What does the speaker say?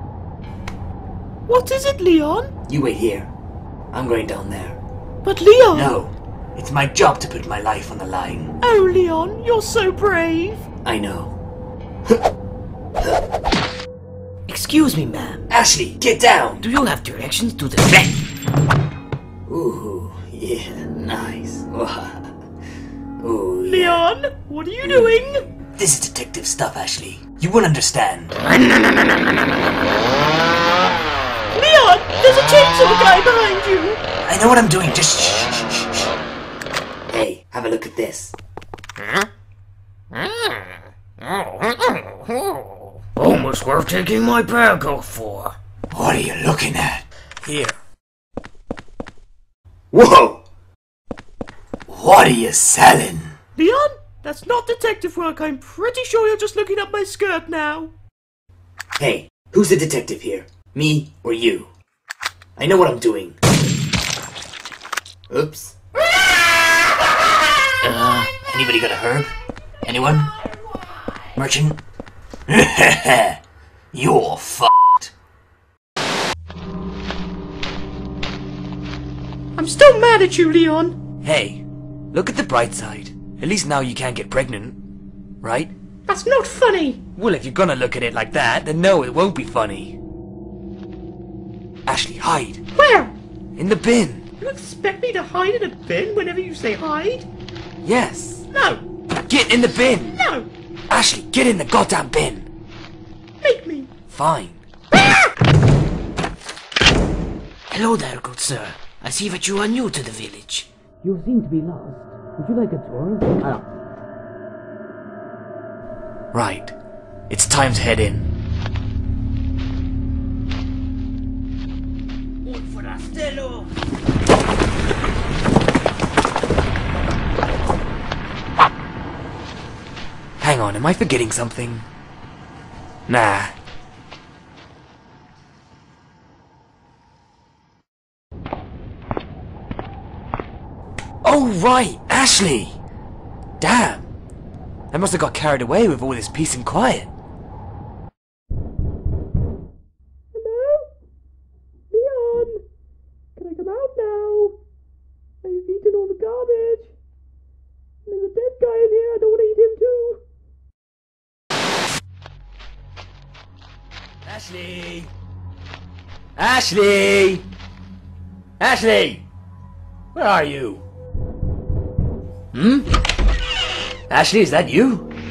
What is it, Leon? You wait here. I'm going down there. But Leon! No. It's my job to put my life on the line. Oh, Leon, you're so brave. I know. Excuse me, ma'am. Ashley, get down! Do you have directions to the vet? Ooh, yeah, nice. Ooh, yeah. Leon, what are you doing? This is detective stuff, Ashley. You won't understand. Leon, there's a chainsaw guy behind you. I know what I'm doing, just shh, shh, shh, shh. Hey, have a look at this. Almost worth taking my bag off for. What are you looking at? Here. Whoa! What are you selling? Leon, that's not detective work. I'm pretty sure you're just looking up my skirt now. Hey, who's the detective here? Me or you? I know what I'm doing. Oops. Uh, anybody got a herb? Anyone? Merchant? You're fucked. I'm still mad at you, Leon. Hey, look at the bright side. At least now you can't get pregnant. Right? That's not funny. Well, if you're gonna look at it like that, then no, it won't be funny. Ashley, hide. Where? In the bin. You expect me to hide in a bin whenever you say hide? Yes. No, Get in the bin. no, Ashley, get in the goddamn bin. make me. Fine. Ah! Hello there, good sir. I see that you are new to the village. You seem to be lost. Would you like a tour? Ah. Right. It's time to head in. Hang on, am I forgetting something? Nah. Oh, right! Ashley! Damn! I must have got carried away with all this peace and quiet. Hello? Leon? Can I come out now? I've eaten all the garbage. There's a dead guy in here. I don't want to eat him too. Ashley! Ashley! Ashley! Where are you? Hmm? Ashley, is that you?